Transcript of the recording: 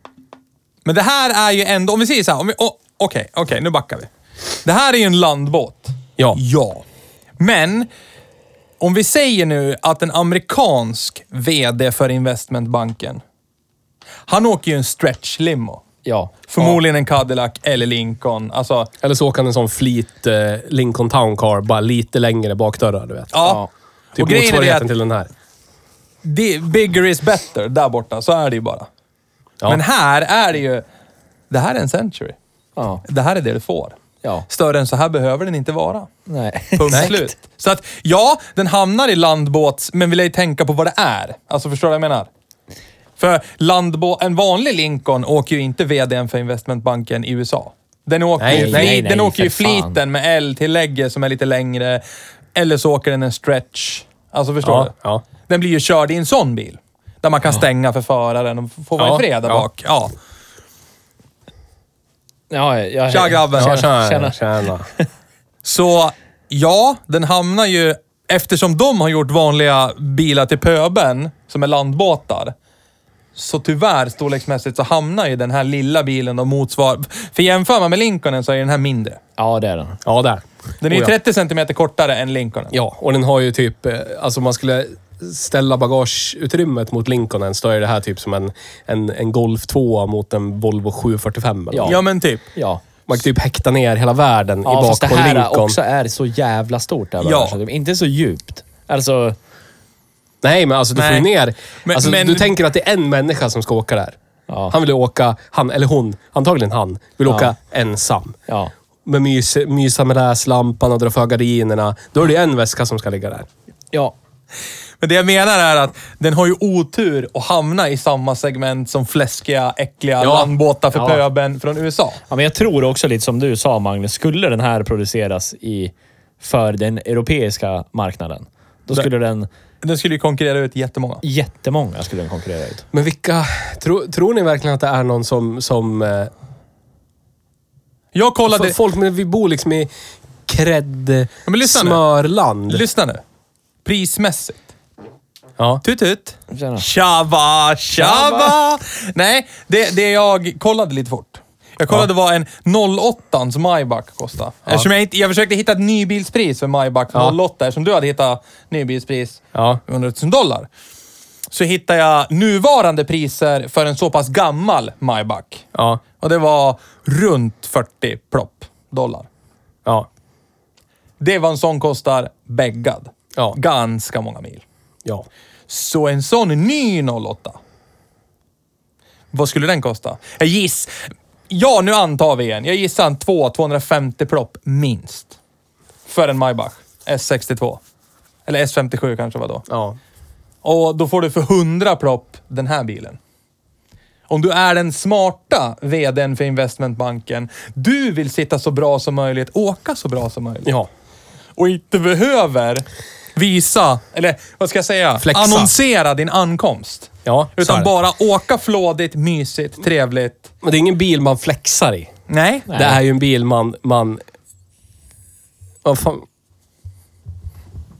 Men det här är ju ändå, om vi säger så här, om vi- åh, okej, okej, nu backar vi. Det här är ju en landbåt. Ja. Ja. Men, om vi säger nu att en amerikansk VD för investmentbanken, han åker ju en stretch limo. Ja. Förmodligen en Cadillac eller Lincoln. Alltså, Eller så åker han en sån flit eh, Lincoln Town Car, bara lite längre bakdörrar, du vet. ja. Typ och grejen är det motsvarigheten att till den här. det, bigger is better där borta. Så är det ju bara. Ja. Men här är det ju... Det här är en century. Ja. Det här är det du får. Ja. Större än så här behöver den inte vara. Nej. Punkt Nej. slut. Så att ja, den hamnar i landbåts, men vill jag tänka på vad det är. Alltså förstår du vad jag menar? För landbå en vanlig Lincoln åker ju inte vdn för investmentbanken i USA. Den åker Nej, ju, fli- nej, nej, den åker ju för fan. fliten med L-tillägget som är lite längre. Eller så åker den en stretch. Alltså förstår Ja, du? ja. Den blir ju körd i en sån bil. Där man kan stänga för föraren och få vara Ja, i fred där ja. bak. Ja. Ja, jag, Tja grabben! Ja, tjena. tjena. tjena. Så ja, den hamnar ju... Eftersom de har gjort vanliga bilar till pöben, som är landbåtar, så tyvärr storleksmässigt så hamnar ju den här lilla bilen och motsvar... För jämför man med Lincolnen så är den här mindre. Ja, det är den. Ja, där. Den är ju Oh, ja. 30 centimeter kortare än Lincolnen. ja, och den har ju typ... eh, Alltså man skulle ställa bagageutrymmet mot Lincolnens, då är det här typ som en, en, en Golf 2 mot en Volvo 745. Eller? Ja. något. Ja, men typ. Ja. Man kan typ häkta ner hela världen i Ja, bak fast det på här Lincoln. också är så jävla stort. Där Ja. ja. det inte så djupt. Alltså, Nej, men alltså du får ju Nej. ner... Men- alltså, men- du tänker att det är en människa som ska åka där. Ja. Han vill åka, han eller hon, antagligen han, vill Ja. åka ensam. ja. Med mys, mysa med läslampan och dra för gardinerna. Då är det en väska som ska ligga där. Ja. Men det jag menar är att den har ju otur att hamna i samma segment som fläskiga, äckliga Ja. landbåtar för Ja. pöben från USA. ja, men jag tror också lite som du sa Magnus, skulle den här produceras i, för den europeiska marknaden, då skulle den, Den skulle ju konkurrera ut jättemånga. jättemånga skulle den konkurrera ut. Men vilka... Tro, tror ni verkligen att det är någon som... som eh, Jag kollade... f- folk, men vi bor liksom i cred men lyssna nu. smörland. Lyssna nu. Prismässigt. Ja. Tut tut. Tjena. Tjaba, tjaba. Nej, det, det jag kollade lite fort. Jag kollade vad en 08 som Maybach kostade. Eftersom jag, inte, jag försökte hitta ett nybilspris för Maybach 08, eftersom du hade hittat nybilspris. Ja. 100 000 dollar. Så hittade jag nuvarande priser för en så pass gammal Maybach. Ja. Och det var runt 40 plopp dollar. Ja. Det var en sån kostar bäggad. Ja. Ganska många mil. Ja. Så en sån ny 08. Vad skulle den kosta? Jag giss... Ja, nu antar vi igen. Jag gissar en 2 250 plopp minst. För en Maybach S62. Eller S57 kanske var då. Ja. Och då får du för 100 plopp den här bilen. Om du är den smarta vdn för investmentbanken, du vill sitta så bra som möjligt, åka så bra som möjligt ja. och inte behöver visa, eller vad ska jag säga, Flexa. annonsera din ankomst. Ja, så är Utan det. bara åka flådigt, mysigt, trevligt. Men det är ingen bil man flexar i. Nej. Det är ju en bil man... man vad fan...